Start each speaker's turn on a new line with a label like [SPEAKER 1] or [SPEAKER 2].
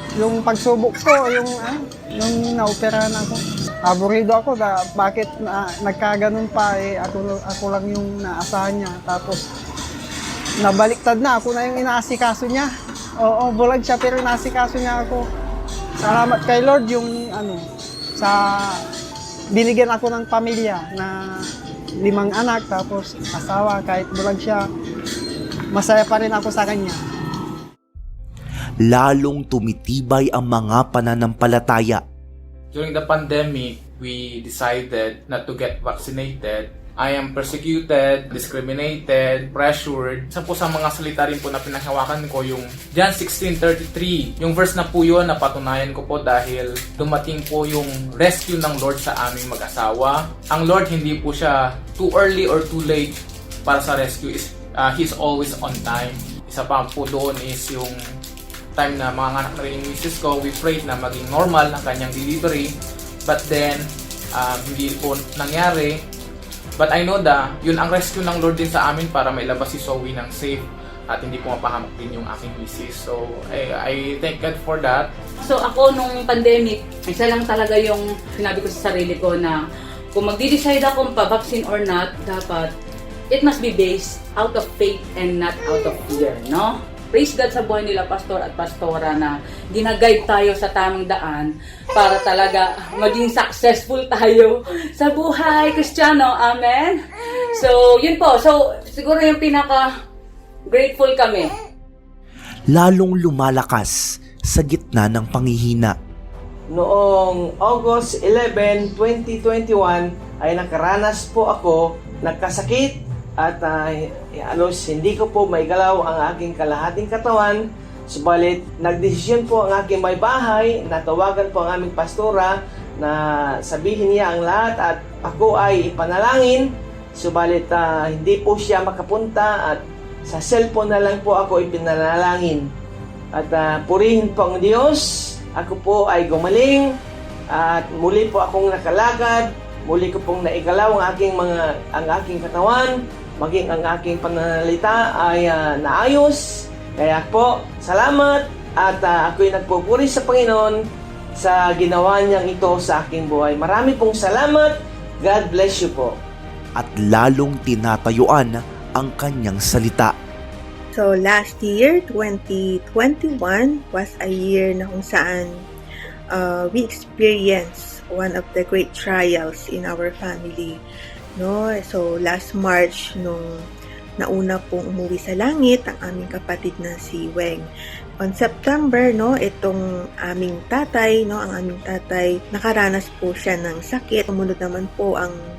[SPEAKER 1] Yung pagsubok ko, yung, ah, yung naoperahan ako. Aburido ako da bakit na, nagkaganon pa eh ako, ako lang yung naasahan niya. Tapos nabaliktad na ako na yung inaasikaso niya. Oo, bulag siya pero inaasikaso niya ako. Salamat kay Lord yung ano sa binigyan ako ng pamilya na limang anak tapos asawa kahit bulag siya masaya pa rin ako sa kanya.
[SPEAKER 2] Lalong tumitibay ang mga pananampalataya.
[SPEAKER 3] During the pandemic, we decided not to get vaccinated. I am persecuted, discriminated, pressured. Isa po sa mga salita rin po na pinanghawakan ko yung John 16.33. Yung verse na po yun, napatunayan ko po dahil dumating po yung rescue ng Lord sa aming mag-asawa. Ang Lord hindi po siya too early or too late para sa rescue. Is, uh, he's always on time. Isa pa po doon is yung time na mga anak na rin yung ko, we prayed na maging normal ang kanyang delivery. But then, um, hindi po nangyari. But I know na yun ang rescue ng Lord din sa amin para mailabas si Zoe ng safe at hindi po mapahamak din yung aking misis. So, I, I thank God for that.
[SPEAKER 4] So ako nung pandemic, isa lang talaga yung sinabi ko sa sarili ko na kung magdi-decide ako kung pa-vaccine or not, dapat it must be based out of faith and not out of fear, no? Praise God sa buhay nila, pastor at pastora na ginaguide tayo sa tamang daan para talaga maging successful tayo sa buhay Kristiyano. Amen? So, yun po. So, siguro yung pinaka grateful kami
[SPEAKER 2] Lalong lumalakas sa gitna ng panghihina.
[SPEAKER 5] Noong August 11, 2021 ay nakaranas po ako nagkasakit at ah, halos hindi ko po maigalaw ang aking kalahating katawan. Subalit, nagdesisyon po ang aking may bahay na tawagan po ang aming pastora na sabihin niya ang lahat at ako ay ipanalangin. Subalit, ah, hindi po siya makapunta at sa cellphone na lang po ako ipinanalangin. At ah, purihin po ang Diyos. Ako po ay gumaling at muli po akong nakalagad. Muli ko pong naigalaw ang aking mga ang aking katawan, maging ang aking pananalita ay ah, naayos. Kaya po, salamat at ah, ako'y nagpupuri sa Panginoon sa ginawa niyang ito sa aking buhay. Marami pong salamat. God bless you po.
[SPEAKER 2] At lalong tinatayuan ang kanyang salita.
[SPEAKER 6] So last year, 2021, was a year na kung saan uh, we experienced one of the great trials in our family. No? So last March, nung nauna pong umuwi sa langit ang aming kapatid na si Weng. On September, no, itong aming tatay, no, ang aming tatay, nakaranas po siya ng sakit. Sumunod naman po ang